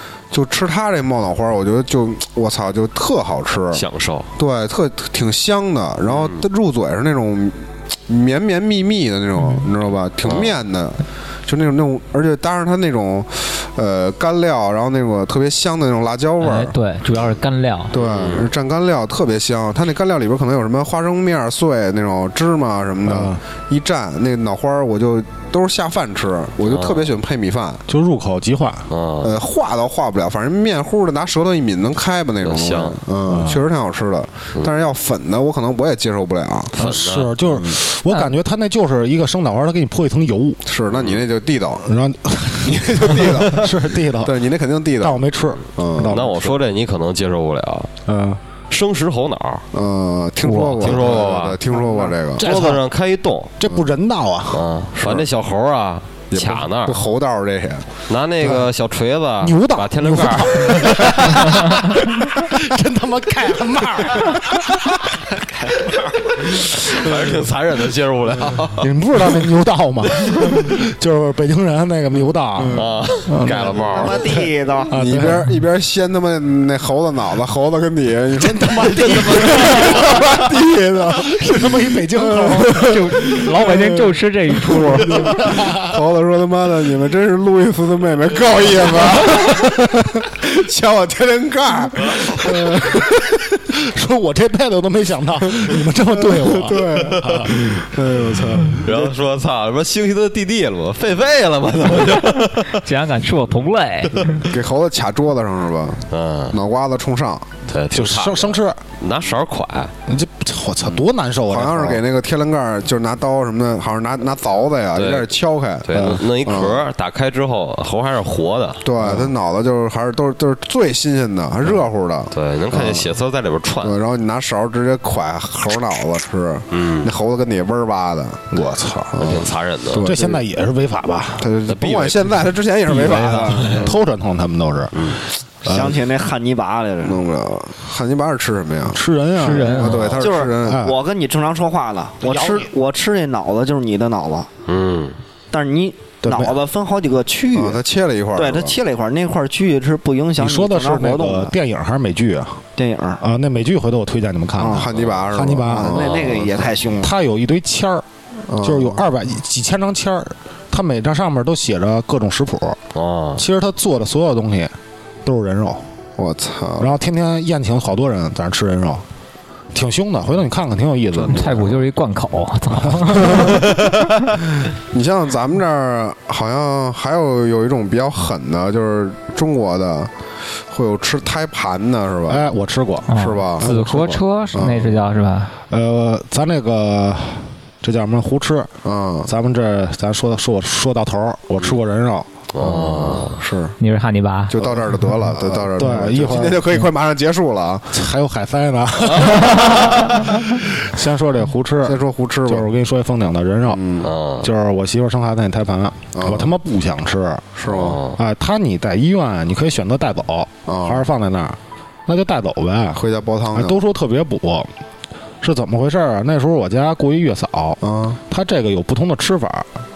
就吃她这冒脑花儿，我觉得就我操，就特好吃，享受，对，特挺香的，然后它入嘴是那种绵绵密密的那种，你知道吧？挺面的，就那种那种，而且搭上它那种呃干料，然后那种特别香的那种辣椒味哎儿，，对，主要是 干料。对，蘸干料特别香。它那干料里边可能有什么花生面碎、那种芝麻什么的嗯，一蘸那脑花儿，我就都是下饭吃，我就特别喜欢配米饭，就入口即化，啊，呃，化都化不了，反正面糊的拿舌头一抿能开吧那种东西香，嗯，确实挺好吃的。但是要粉的，我可能我也接受不了。啊啊是嗯就是我感觉它那就是一个生脑花，它给你泼一层油，是，那你那就地嗯道，然后你那就地道。 是地道，对你那肯定地但道我。没吃，嗯但那没我吃说这你可能接受不了，嗯，生食猴脑，嗯，听说过，听说过吧对对对听说过这个。桌子上开一洞，这不人道啊，啊，把那小猴啊卡那不儿，猴道这些，拿那个小锤子牛道把天灵盖儿，嗯 真他妈盖了帽儿！ 反正挺残忍的，接受不 了 你们不知道那牛道吗？ 就是北京人那个牛道，啊，盖了帽他儿妈，地道， 啊你一对边一边掀他妈那猴子脑子，猴子跟底下，你说他妈地道， 地道，是他妈一北京口。就老百姓就吃这一出。猴子说他妈的，你们真是路易斯的妹妹，够 嗯意思啊，敲我天灵盖儿。 说我这辈子都没想到你们这么对我。对，哎呦我操！然后说操，什么星星的弟弟了吗？狒狒了吗？怎么就？竟然敢吃我同 类，给猴子卡桌子上是吧？嗯，脑瓜子冲上，对，就挺惨生生吃，拿勺蒯，你这我操多难受啊！好像是这给那个天灵盖儿，就是拿刀什么的，好像拿拿凿子呀，对有点敲开。对，嗯弄一壳嗯儿，打开之后，猴还是活的，对他脑袋就是还是都是都是最新鲜的，还热乎的。对，能看见血丝在里边串。对，然后你拿勺直接蒯猴脑子吃，嗯，那猴子跟底下嗡儿吧的，我操！挺残忍的，嗯对这现在也是违法吧？他那必甭须管现在，他之前也是违法的，嗯偷传统他们都是想起那汉尼拔来了。 弄不了。汉尼拔是吃什么呀？吃人啊，吃人啊，对，他是就吃人，是我跟你正常说话了，我咬吃你我吃那脑子就是你的脑子，嗯，但是你对没脑子分好几个区域，啊，他切了一块儿，对是吧它切了一块儿，那块儿区域是不影响你说的的是活那动个的电影还是美剧啊？电影儿，啊，那美剧回头我推荐你们看啊看。汉尼拔是吧？汉尼拔那那个也太嗯凶了。它有一堆签儿，就是有二百几千张签儿，它每张上面都写着各种食谱。哦，其实他做的所有东西都是人肉，我操，然后天天宴请好多人在那吃人肉，挺凶的。回头你看看，挺有意思的。菜谱就是一贯 口，啊操！你像咱们这儿好像还有有一种比较狠的，就是中国的，会有吃胎盘的是吧？哎，我吃过，嗯是吧紫壳车嗯是那是叫是吧？呃，咱那个这叫什么胡吃，嗯，咱们这咱说说说到头儿，我吃过人肉，哦，是，你是汉尼拔，就到这儿就得了，就到这儿就得了。对一就会儿今天就可以快马上结束了啊！还有海塞 呢。 先说这胡吃，先说胡吃吧，嗯就是我跟你说一封顶的人肉，哦，就是我媳妇儿生孩子那胎盘，啊我他妈不想吃。是吗？啊，他你在医院，你可以选择带走，啊还是放在那儿，那就带走呗。回家煲汤哎，去都说特别补，是怎么回事儿啊？那时候我家过一月嫂，啊她这个有不同的吃法，